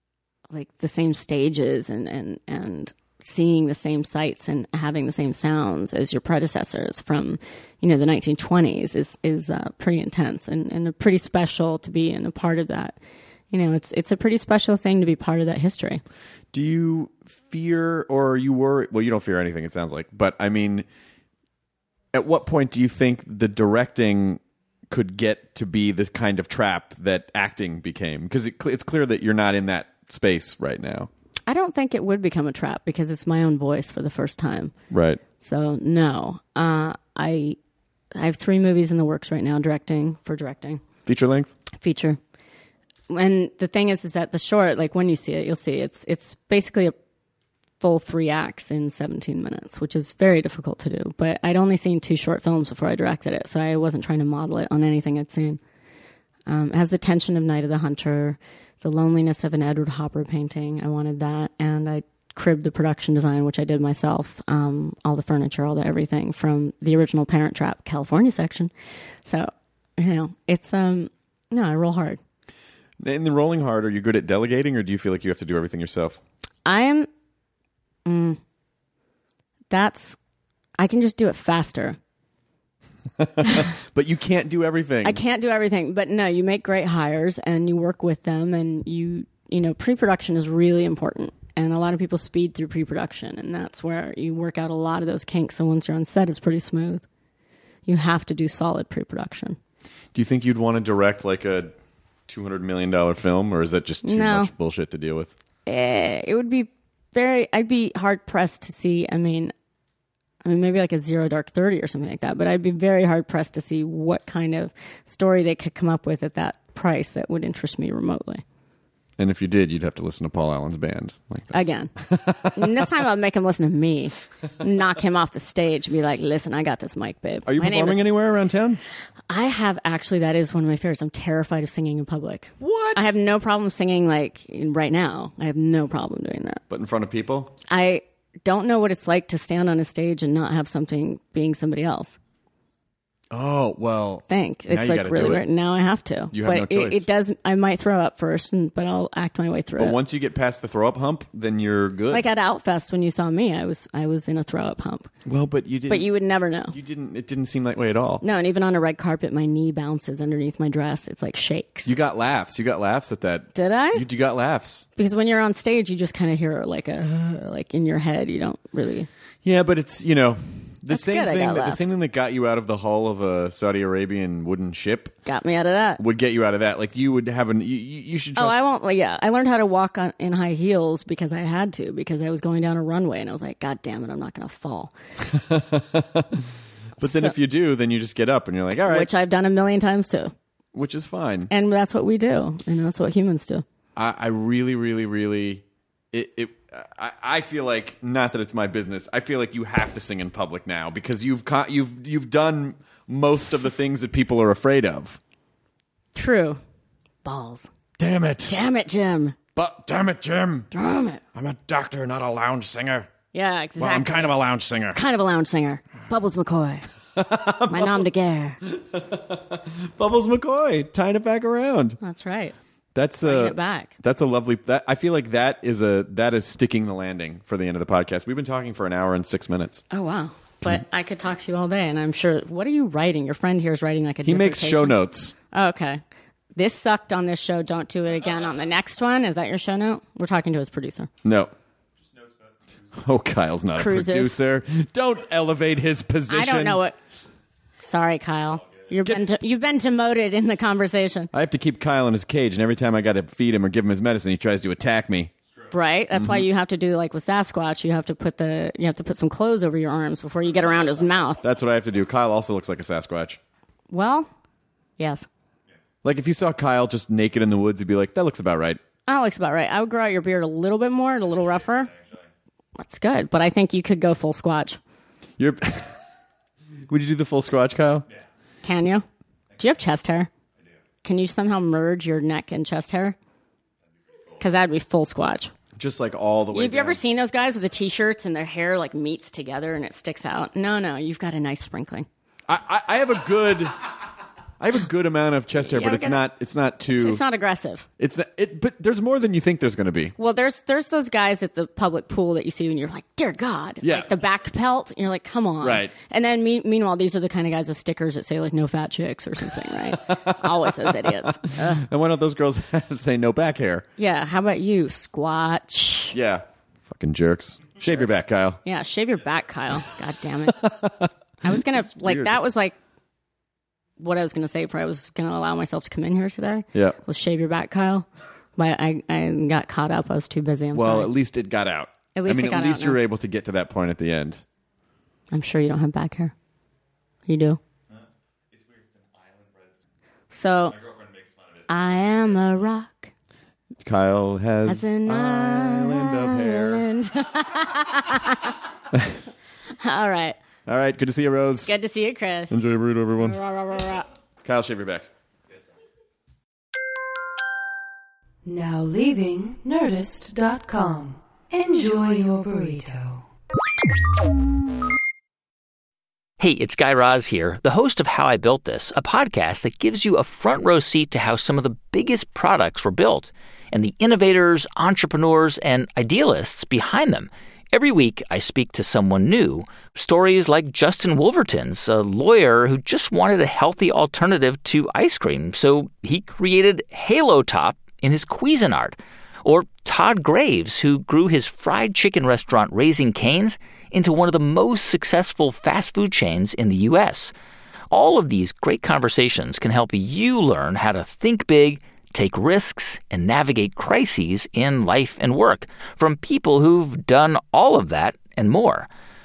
like the same stages and and and seeing the same sights and having the same sounds as your predecessors from you know the 1920s is is uh, pretty intense and and a pretty special to be in a part of that you know it's it's a pretty special thing to be part of that history Do you fear or you worry well, you don't fear anything, it sounds like, but I mean at what point do you think the directing could get to be this kind of trap that acting became? Because it, cl- it's clear that you're not in that space right now. i don't think it would become a trap because it's my own voice for the first time Right. So no, uh, I I have three movies in the works right now, directing for directing Feature length? feature. And the thing is, is that the short, like when you see it, you'll see it's it's basically a full three acts in 17 minutes, which is very difficult to do. But I'd only seen two short films before I directed it, so I wasn't trying to model it on anything I'd seen. Um, it has the tension of Night of the Hunter, the loneliness of an Edward Hopper painting. I wanted that, and I cribbed the production design, which I did myself. Um, all the furniture, all the everything from the original Parent Trap California section. So you know, it's um, no, I roll hard. In the rolling hard, are you good at delegating, or do you feel like you have to do everything yourself? I'm. Mm, that's. I can just do it faster. But you can't do everything. I can't do everything, but no, you make great hires and you work with them, and you you know pre-production is really important, and a lot of people speed through pre-production, and that's where you work out a lot of those kinks. So once you're on set, it's pretty smooth. You have to do solid pre-production. Do you think you'd want to direct like a two hundred million dollar film, or is that just too No. much bullshit to deal with? Eh, it would be very. I'd be hard pressed to see. I mean, I mean maybe like a zero dark thirty or something like that. But I'd be very hard pressed to see what kind of story they could come up with at that price that would interest me remotely. And if you did, you'd have to listen to Paul Allen's band. Like, that's- again. And this time I'll make him listen to me, knock him off the stage, be like, "Listen, I got this mic, babe." are you My name performing is- anywhere around town? I have actually. That is one of my fears. I'm terrified of singing in public. What? I have no problem singing like in- right now. I have no problem doing that. But in front of people, I don't know what it's like to stand on a stage and not have something being somebody else. oh well. Think you it's gotta like do really it. weird. Now I have to. You have but no it, choice. it does. I might throw up first, and, but I'll act my way through But it. once you get past the throw up hump, then you're good. like at Outfest when you saw me, I was I was in a throw up hump. well, but you didn't. But you would never know. you didn't. It didn't seem that way at all. No, and even on a red carpet, my knee bounces underneath my dress. It's like shakes. You got laughs. You got laughs at that. Did I? You, you got laughs. because when you're on stage, you just kind of hear like a uh, like in your head. You don't really. Yeah, but it's you know the That's same good, I thing. got That, the laughs. same thing that got you out of the hull of a Saudi Arabian wooden ship Got me out of that. would get you out of that. Like you would have an. You, you you should. Just, Oh, I won't. Like, yeah, I learned how to walk on, in high heels because I had to because I was going down a runway and I was like, God damn it, I'm not going to fall, but then so- if you do, then you just get up and you're like, all right, which I've done a million times too, which is fine. and that's what we do, and that's what humans do. I, I really, really, really, it, it. I, I feel like not that it's my business. I feel like you have to sing in public now because you've co- you've you've done most of the things that people are afraid of. True. Balls. Damn it! Damn it, Jim. But damn it, Jim! Damn it. I'm a doctor, not a lounge singer. Yeah, exactly. I'm kind of a lounge singer. kind of a lounge singer. Bubbles McCoy. My nom de guerre. Bubbles McCoy, tying it back around. That's right. That's a it back. That's a lovely. That, I feel like that is a that is sticking the landing for the end of the podcast. We've been talking for an hour and six minutes. Oh wow. But I could talk to you all day and I'm sure what are you writing? Your friend here is writing like a He makes show notes. Oh, okay. This sucked on this show, don't do it again on the next one. Is that your show note? We're talking to his producer. No. Oh, Kyle's not Cruises. a producer. Don't elevate his position. I don't know what Sorry, Kyle. You've been de- you've been demoted in the conversation. I have to keep Kyle in his cage, and every time I got to feed him or give him his medicine, he tries to attack me. Right? That's why you have to do like with Sasquatch, you have to put the you have to put some clothes over your arms before you get around his mouth. That's what I have to do. Kyle also looks like a Sasquatch. Well, yes. Like if you saw Kyle just naked in the woods, you'd be like, "That looks about right." That looks about right. I would grow out your beard a little bit more and a little rougher. That's good, but I think you could go full squatch. You're. Would you do the full squatch, Kyle? Can you? Do you have chest hair? Can you somehow merge your neck and chest hair? Because that'd be full squatch. Just like all the way. Have you ever down. seen those guys with the t-shirts and their hair like meets together and it sticks out? No, no, you've got a nice sprinkling. I, I I have a good. I have a good amount of chest hair, Yeah, but we it's gotta- not. It's not too. It's not aggressive. It's not, it. But there's more than you think there's going to be. Well, there's there's those guys at the public pool that you see and you're like, dear God, Yeah. like the back pelt. And you're like, come on, Right. And then me- meanwhile, these are the kind of guys with stickers that say like no fat chicks or something, right? Always those idiots. Ugh. And why don't those girls say no back hair? Yeah. How about you, Squatch? Yeah. Fucking jerks. Shave your back, Kyle. Yeah, shave your back, Kyle. God damn it. I was gonna like weird. that was like what I was gonna say. Before I was gonna allow myself to come in here today. Yeah. Was shave your back, Kyle. But I, I got caught up. I was too busy. I'm Well, sorry. at least it got out. At least I mean, it got at least out you were now. able to get to that point at the end. I'm sure you don't have back hair. You do. So I am a rock Kyle has as an island of hair. island. All right. All right, good to see you, Rose. Good to see you, Chris. Enjoy your burrito, everyone. Kyle, shave your back. Now leaving Nerdist.com. Enjoy your burrito. Hey, it's Guy Raz here, the host of How I Built This, a podcast that gives you a front row seat to how some of the biggest products were built and the innovators, entrepreneurs, and idealists behind them. Every week, I speak to someone new. Stories like Justin Wolverton's, a lawyer who just wanted a healthy alternative to ice cream, so he created Halo Top in his Cuisinart. Or Todd Graves, who grew his fried chicken restaurant Raising Canes into one of the most successful fast food chains in the U.S. All of these great conversations can help you learn how to think big, take risks, and navigate crises in life and work from people who've done all of that and more.